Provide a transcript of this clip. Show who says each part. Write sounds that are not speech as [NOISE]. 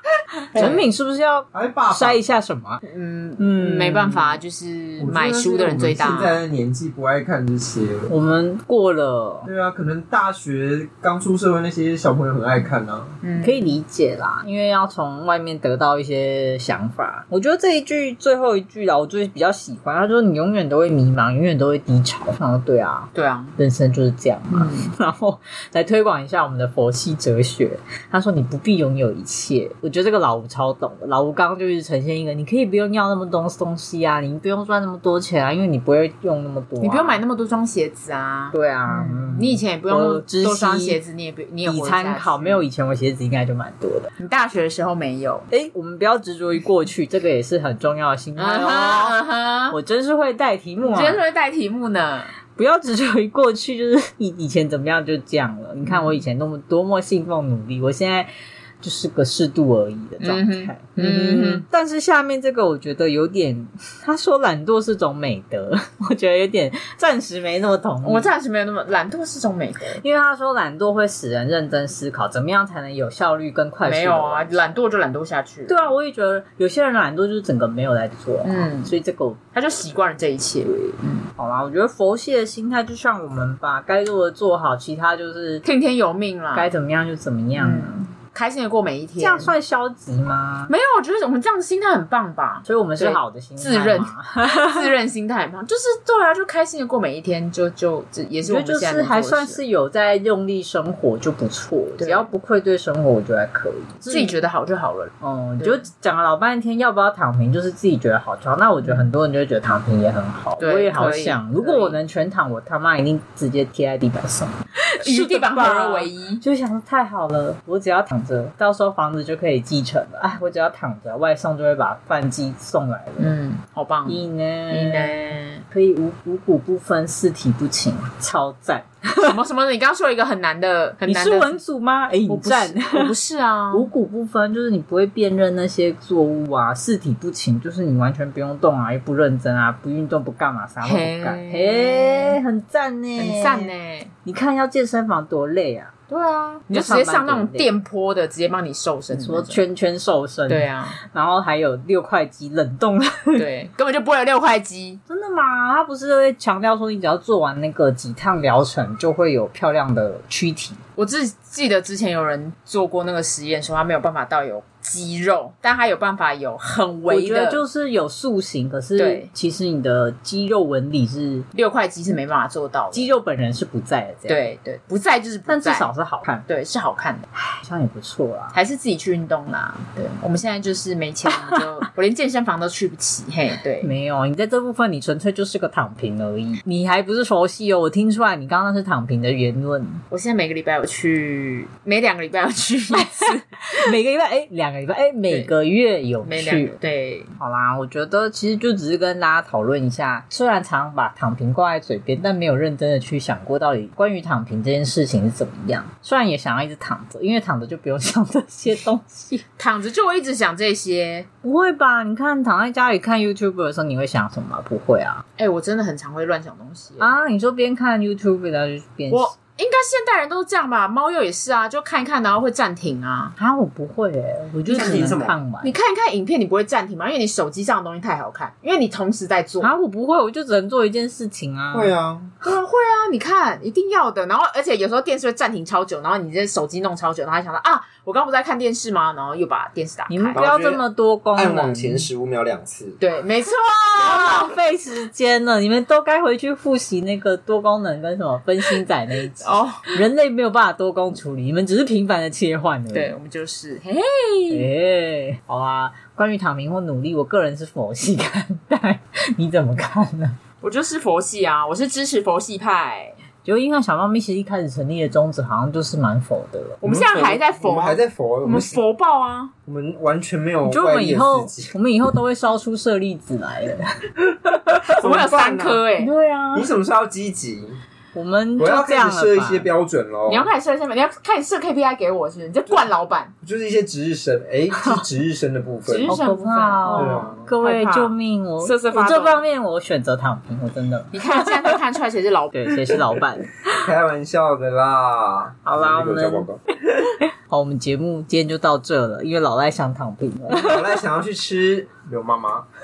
Speaker 1: [LAUGHS]
Speaker 2: 成品是不是要筛一下什么？
Speaker 1: 嗯嗯，没办法，就是买书的人最大。
Speaker 3: 现在的年纪不爱看这些，
Speaker 2: 我们过了。
Speaker 3: 对啊，可能大学刚出社会那些小朋友很爱看啊，嗯
Speaker 2: 可以理解啦，因为要从外面得到一些想法。我觉得这一句最后一句啊，我最比较喜欢。他说：“你永远都会迷茫，永远都会低潮。”然后：“对啊，
Speaker 1: 对啊，
Speaker 2: 人生就是这样嘛。” [LAUGHS] 然后来推广一下我们的佛系哲学。他说：“你不必拥有一切。”我觉得这个。老吴超懂的，老吴刚刚就是呈现一个，你可以不用要那么多东西啊，你不用赚那么多钱啊，因为你不会用那么多、啊，
Speaker 1: 你不用买那么多双鞋子啊。
Speaker 2: 对啊，
Speaker 1: 嗯、你以前也不用多双鞋子，你也不你也
Speaker 2: 以参考，没有以前我鞋子应该就蛮多的。
Speaker 1: 你大学的时候没有？
Speaker 2: 哎、欸，我们不要执着于过去，这个也是很重要的心态哦。Uh huh, uh huh、我真是会带题目啊，
Speaker 1: 真是会带题目呢。
Speaker 2: 不要执着于过去，就是以以前怎么样就这样了。你看我以前那么多么信奉努力，我现在。就是个适度而已的状态，嗯，嗯哼，但是下面这个我觉得有点，他说懒惰是种美德，[LAUGHS] 我觉得有点暂时没那么同意。
Speaker 1: 我暂时没有那么懒惰是种美德，
Speaker 2: 因为他说懒惰会使人认真思考，怎么样才能有效率跟快速。
Speaker 1: 没有啊，懒惰就懒惰下去。
Speaker 2: 对啊，我也觉得有些人懒惰就是整个没有在做，啊，嗯，所以这个
Speaker 1: 他就习惯了这一切。
Speaker 2: 嗯，好啦，我觉得佛系的心态就像我们把该做的做好，其他就是
Speaker 1: 听天由命啦，
Speaker 2: 该怎么样就怎么样啊。嗯
Speaker 1: 开心的过每一天，
Speaker 2: 这样算消极吗？
Speaker 1: 没有，我觉得我们这样的心态很棒吧。
Speaker 2: 所以我们是好的心态，
Speaker 1: 自认 [LAUGHS] 自认心态很棒，[LAUGHS] 就是对啊，就开心的过每一天，就就这也是我
Speaker 2: 就是还算是有在用力生活就不错，只要不愧对生活，我觉得还可以，
Speaker 1: 自己觉得好就好了。
Speaker 2: 嗯，就讲了老半天要不要躺平，就是自己觉得好就好。那我觉得很多人就会觉得躺平也很好，我也好想，如果我能全躺，我他妈一定直接贴在地板上，
Speaker 1: 与地板合二为一，
Speaker 2: 就想说太好了，我只要躺着，到时候房子就可以继承了，哎，我只要躺着，外送就会把饭寄送来了。
Speaker 1: 嗯，好棒，
Speaker 2: 你呢？
Speaker 1: 你呢？
Speaker 2: 可以五五谷不分，四体不勤，超赞。
Speaker 1: 什么什么？你刚刚说一个很难的，[LAUGHS] 很难的。
Speaker 2: 你是文组吗？哎，
Speaker 1: 我不是，我不是啊。[LAUGHS]
Speaker 2: 五谷不分就是你不会辨认那些作物啊，四体不勤就是你完全不用动啊，又不认真啊，不运动不干嘛，啥都不干。嘿，很赞呢，
Speaker 1: 很赞呢。你
Speaker 2: 看要健身房多累啊。
Speaker 1: 对啊，你就直接上那种电波的，直接帮你瘦身，
Speaker 2: 说圈圈瘦身。
Speaker 1: 对啊，
Speaker 2: 然后还有六块肌冷冻，
Speaker 1: 对，[LAUGHS] 根本就不会有六块肌。
Speaker 2: 真的吗？他不是会强调说，你只要做完那个几趟疗程，就会有漂亮的躯体。
Speaker 1: 我自记得之前有人做过那个实验，说他没有办法到有肌肉，但他有办法有很微的，我觉得
Speaker 2: 就是有塑形。可是其实你的肌肉纹理是
Speaker 1: 六块肌是没办法做到的，
Speaker 2: 肌肉本人是不在的。这样
Speaker 1: 对对，不在就是不在，
Speaker 2: 但至少是好看，
Speaker 1: 对，是好看的，
Speaker 2: 好像也不错啦。
Speaker 1: 还是自己去运动啦。对，我们现在就是没钱，我就 [LAUGHS] 我连健身房都去不起。嘿，对，
Speaker 2: 没有，你在这部分你纯粹就是个躺平而已，你还不是佛系哦。我听出来你刚刚是躺平的言论。
Speaker 1: 我现在每个礼拜有去，每两个礼拜要去一次，[LAUGHS]
Speaker 2: 每个礼拜哎两。两个礼拜，哎，每个月有去。
Speaker 1: 对，
Speaker 2: 好啦，我觉得其实就只是跟大家讨论一下，虽然常常把躺平挂在嘴边，但没有认真的去想过到底关于躺平这件事情是怎么样。虽然也想要一直躺着，因为躺着就不用想这些东西，[LAUGHS]
Speaker 1: 躺着就会一直想这些。
Speaker 2: 不会吧？你看躺在家里看 YouTube 的时候，你会想什么？不会啊。
Speaker 1: 哎，我真的很常会乱想东西
Speaker 2: 啊。你说边看 YouTube 然后就边
Speaker 1: 我。应该现代人都是这样吧？猫又也是啊，就看一看，然后会暂停啊。
Speaker 2: 啊，我不会诶、欸，我就只能看完。
Speaker 1: 你看一看影片，你不会暂停吗？因为你手机上的东西太好看，因为你同时在做。
Speaker 2: 啊，我不会，我就只能做一件事情啊。
Speaker 3: 会啊，
Speaker 1: 对啊，会啊。你看，一定要的。然后，而且有时候电视会暂停超久，然后你这手机弄超久，然后还想到啊，我刚刚不是在看电视吗？然后又把电视打开。
Speaker 2: 你们不要这么多功能，
Speaker 3: 按往前十五秒两次。
Speaker 1: 对，
Speaker 2: 没错，[LAUGHS] 浪费 [LAUGHS] 时间了。你们都该回去复习那个多功能跟什么分心仔那一集哦，人类。没有办法多工处理，你们只是频繁的切换而已。
Speaker 1: 对，我们就是嘿嘿，
Speaker 2: 哎，好啊。关于躺平或努力，我个人是佛系看待，你怎么看呢？
Speaker 1: 我就是佛系啊，我是支持佛系派。
Speaker 2: 就因为小猫咪其实一开始成立的宗旨好像就是蛮佛的了。
Speaker 1: 我们现在还在佛，
Speaker 3: 我们还在佛，
Speaker 1: 我们佛报啊！
Speaker 3: 我们完全没有。
Speaker 2: 就我们以后，我们以后都会烧出舍利子来的。[LAUGHS]
Speaker 1: 我们有三颗哎，
Speaker 2: 对啊。
Speaker 3: 你什么时候要积极？
Speaker 2: 我们
Speaker 3: 我要开始设一些标准喽。
Speaker 1: 你要开始设一些，你要开始设 KPI 给我，是不是？你就惯老板，
Speaker 3: 就是一些值日生，[LAUGHS] 哎，是值日生的部分，
Speaker 1: 值日生部分。
Speaker 2: 各位救命！我
Speaker 1: 瑟瑟发抖。
Speaker 2: 这方面我选择躺平，我真的。
Speaker 1: 你看现在可以看出来谁是老板，
Speaker 2: 对，谁是老板？[LAUGHS]
Speaker 3: 开玩笑的啦。
Speaker 2: 好啦，我们 [LAUGHS] 好，我们节目今天就到这了，因为老赖想躺平了，
Speaker 3: 老赖想要去吃刘妈妈。